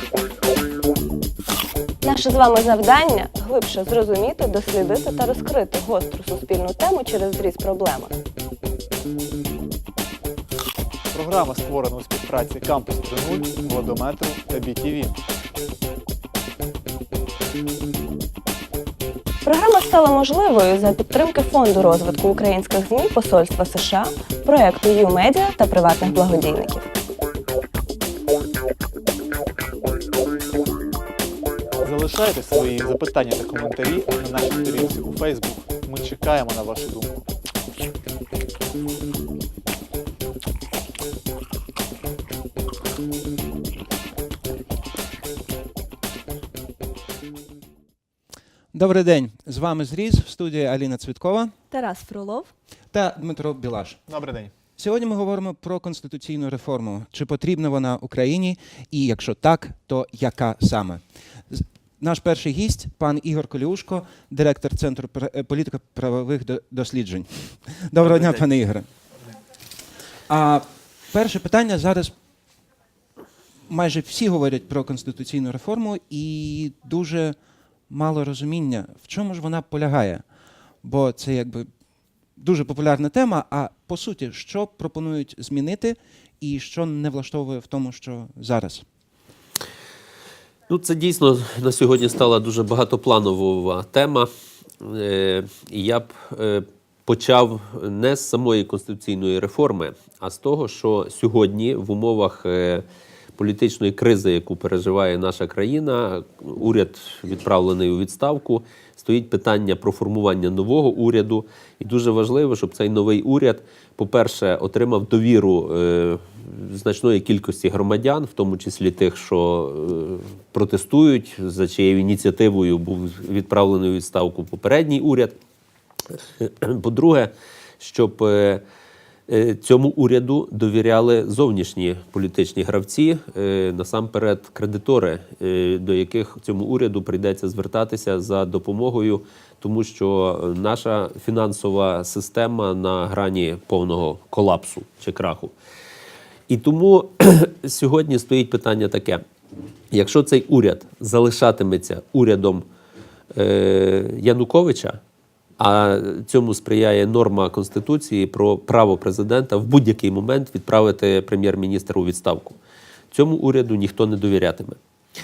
Наше з вами завдання глибше зрозуміти, дослідити та розкрити гостру суспільну тему через зріз проблеми. Програма створена у співпраці Кампус 3.0, Водометру та BTV. Програма стала можливою за підтримки фонду розвитку українських ЗМІ Посольства США, проекту «Ю-Медіа» та приватних благодійників. Залишайте свої запитання та коментарі на нашій сторінці у Facebook. Ми чекаємо на вашу думку. Добрий день. З вами Зріз в студії Аліна Цвіткова Тарас Фролов. та Дмитро Білаш. Добрий день. Сьогодні ми говоримо про конституційну реформу. Чи потрібна вона Україні? І якщо так, то яка саме? Наш перший гість пан Ігор Коліушко, директор Центру е, політико-правових досліджень. Доброго дня, пане Ігоре. А перше питання зараз. Майже всі говорять про конституційну реформу і дуже мало розуміння, в чому ж вона полягає. Бо це якби дуже популярна тема. А по суті, що пропонують змінити, і що не влаштовує в тому, що зараз? Ну, це дійсно на сьогодні стала дуже багатопланова тема. Е, і Я б е, почав не з самої конституційної реформи, а з того, що сьогодні в умовах е, політичної кризи, яку переживає наша країна, уряд відправлений у відставку. Стоїть питання про формування нового уряду, і дуже важливо, щоб цей новий уряд, по-перше, отримав довіру е, значної кількості громадян, в тому числі тих, що е, протестують, за чиєю ініціативою був відправлений у відставку попередній уряд. По-друге, щоб е, е, цьому уряду довіряли зовнішні політичні гравці, е, насамперед кредитори, е, до яких цьому уряду прийдеться звертатися за допомогою, тому що наша фінансова система на грані повного колапсу чи краху. І тому сьогодні стоїть питання таке: якщо цей уряд залишатиметься урядом е, Януковича, а цьому сприяє норма Конституції про право президента в будь-який момент відправити прем'єр-міністра у відставку, цьому уряду ніхто не довірятиме.